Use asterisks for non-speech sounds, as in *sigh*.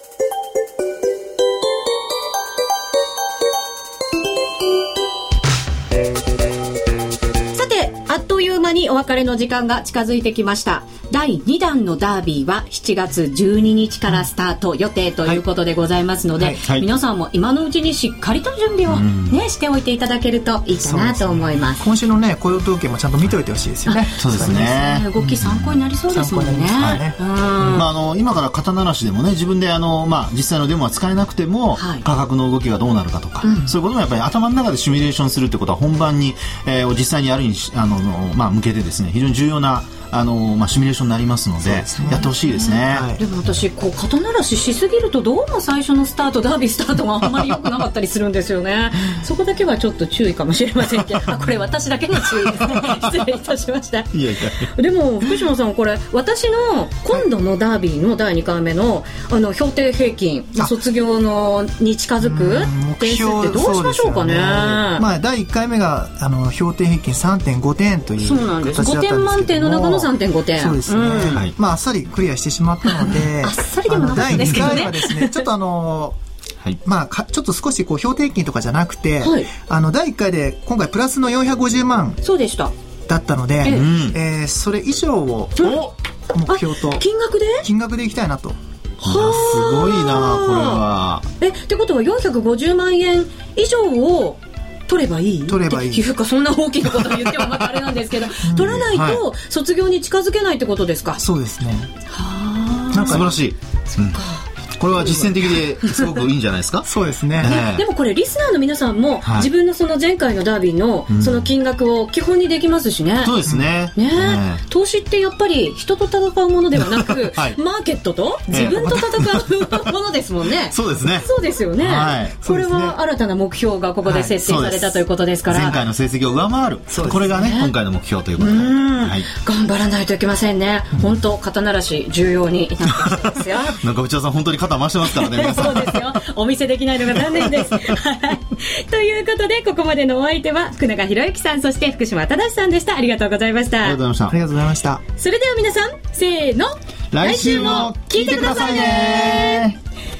にお別れの時間が近づいてきました。第2弾のダービーは7月12日からスタート予定ということでございますので、はいはい、皆さんも今のうちにしっかりと準備をね、しておいていただけるといいかなと思います、ね、今週のね雇用統計もちゃんと見ておいてほしいですよね。そうですね。動き参考になりそうですもんね、ねまあ、あの今から刀なしでもね自分であの、まあ、実際のデモは使えなくても、はい、価格の動きがどうなるかとか、うん、そういうこともやっぱり頭の中でシミュレーションするってことは本番に、えー、実際にやるにあの、まあ、向けてですね非常に重要なあのまあ、シミュレーションになりますので、ね、やってほしいですね、はい、でも私こう肩慣らししすぎるとどうも最初のスタートダービースタートがあんまり良くなかったりするんですよね。*laughs* そこだけはちょっと注意かもしれません。け *laughs* どあこれ私だけの注意ですね。失礼いたしました。いやいや。でも福島さんこれ私の今度のダービーの第2回目のあの標定平均、まあ、卒業のに近づく点数ってどうしましょうかね、ね、まあ、第1回目があの標定平均3.5点というそうなんです。5点満点の中の3.5点そうですね、うん。はい、まああっさりクリアしてしまったのであっさりでもなかったですけどね。第2回はですね *laughs* ちょっとあのはい、まあちょっと少しこう標定金とかじゃなくて、はい、あの第1回で今回プラスの450万そうでした。だったので、ええ。えー、それ以上を目標と。金額で？金額でいきたいなと。はすごいなこれは。えってことは450万円以上を取ればいい？取ればいい。いうかそんな大きなこと言ってもまたあれなんですけど、うん、取らないと卒業に近づけないってことですか、そうですね。はあ。素晴らしい、そっか、これは実践的ですごくいいんじゃないですか？そうですね、ね、でもこれリスナーの皆さんも、はい、自分のその前回のダービーのその金額を基本にできますしね、うん、そうですね。ね、ね、投資ってやっぱり人と戦うものではなく、はい、マーケットと自分と戦うものですもんね。そうですね。そうですよね、はい、これは新たな目標がここで設定されたということですから、前回の成績を上回る。これがね今回の目標ということで、はい、頑張らないといけませんね。本当肩慣らし重要になってきてますよ。*laughs* なんか内田さん本当に肩回してますからねそうですよ。お見せできないのが残念です。*laughs* はい。ということで、ここまでのお相手は、福永博之さん、そして福島忠さんでした。ありがとうございました。ありがとうございました。ありがとうございました。それでは皆さん、せーの。来週も聞いてくださいね。